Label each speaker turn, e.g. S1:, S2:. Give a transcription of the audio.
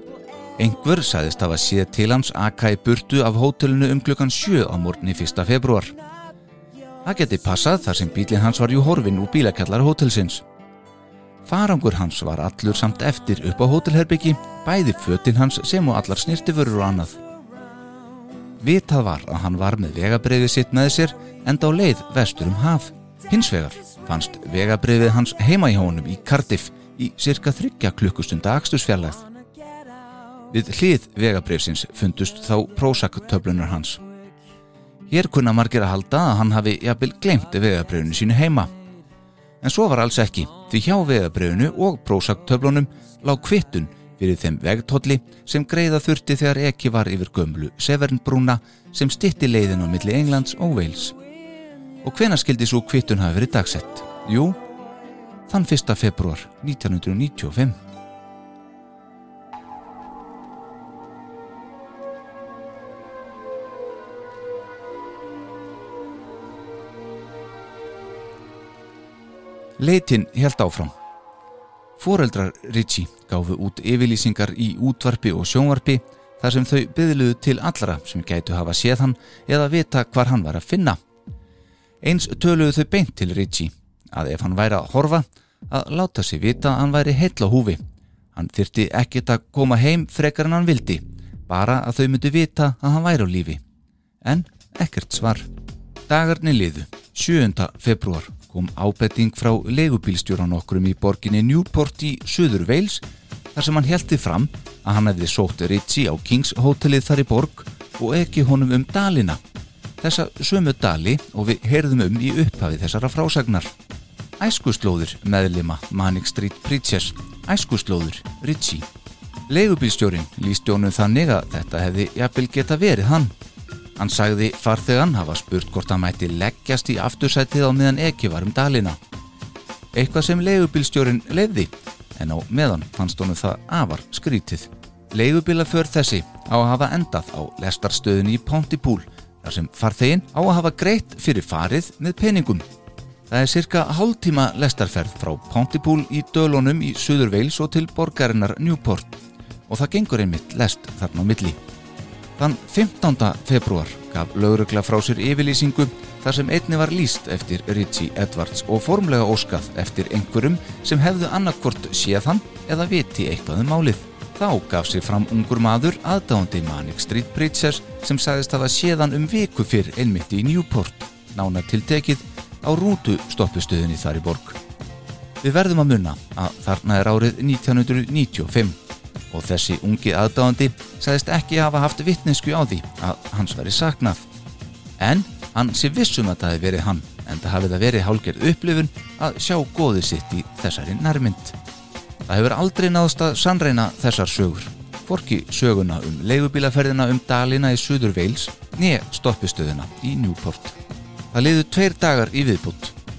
S1: Engver sagðist hafa séð til hans aka í burtu af hótelinu um klukkan 7 á morgunni 1. februar. Það geti passað þar sem bílinn hans var jú horfin úr bílakjallar hótelsins. Farangur hans var allur samt eftir upp á hótelherbyggi, bæði fötinn hans sem og allar snirtiförur og annað. Vitað var að hann var með vegabreyfið sitt með sér enda á leið vestur um haf. Hins vegar fannst vegabreyfið hans heima í hónum í Cardiff í cirka þryggja klukkustunda axtursfjarlæð. Við hlið vegabreyfsins fundust þá prósaktöflunar hans. Hér kunna margir að halda að hann hafi jafnvel glemt vegabreyfinu sínu heima. En svo var alls ekki, því hjá vegabreyfinu og prósaktöflunum lág kvittun fyrir þeim vegtolli sem greiða þurfti þegar ekki var yfir gömlu Severnbrúna sem stitti leiðin á milli Englands og Wales. Og hvena skildi svo kvittun hafi verið dagsett? Jú, þann 1. februar 1995. Leitin held áfram. Fóreldrar Ritchie gáfu út yfirlýsingar í útvarpi og sjónvarpi þar sem þau byðluðu til allra sem gætu hafa séð hann eða vita hvar hann var að finna. Eins töluðu þau beint til Ritchie að ef hann væri að horfa að láta sig vita að hann væri heill á húfi. Hann þyrti ekkert að koma heim frekar en hann vildi, bara að þau myndu vita að hann væri á lífi. En ekkert svar. Dagarni liðu, 7. februar kom ábetting frá legubílstjóran okkurum í borginni Newport í Suður Wales þar sem hann heldi fram að hann hefði sótt Ritchie á Kings hótelið þar í borg og ekki honum um dalina. Þessa sömu dali og við heyrðum um í upphafi þessara frásagnar. Æskuslóður meðlima Manic Street Preachers, æskuslóður Ritchie. Legubílstjórin líst jónum þannig að þetta hefði jafnvel geta verið hann. Hann sagði farþegan hafa spurt hvort hann mætti leggjast í aftursætið á meðan ekki var um dalina. Eitthvað sem leigubílstjórin leiði, en á meðan fannst honum það afar skrítið. Leigubílaför þessi á að hafa endað á lestarstöðunni í Pontypool þar sem farþegin á að hafa greitt fyrir farið með peningum. Það er cirka hálftíma lestarferð frá Pontypool í Dölunum í Suður Veils og til borgarinnar Newport og það gengur einmitt lest þarna á milli. Þann 15. februar gaf laurugla frá sér yfirlýsingu þar sem einni var líst eftir Ritchie Edwards og formlega óskað eftir einhverjum sem hefðu annarkvort séð hann eða viti eitthvað um málið. Þá gaf sér fram ungur maður aðdáandi Manic Street Preachers sem sagðist hafa séðan um viku fyrr einmitt í Newport, nánar tiltekið á rútu stoppistöðinni þar í borg. Við verðum að munna að þarna er árið 1995 og þessi ungi aðdáandi sagðist ekki hafa haft vittnesku á því að hans veri saknað. En hann sé vissum að það hefði verið hann en það hafi það verið hálgerð upplifun að sjá góðið sitt í þessari nærmynd. Það hefur aldrei náðst að sannreina þessar sögur, hvorki söguna um leigubílaferðina um dalina í Suður Veils nýja stoppistöðuna í Newport. Það liðu tveir dagar í viðbútt.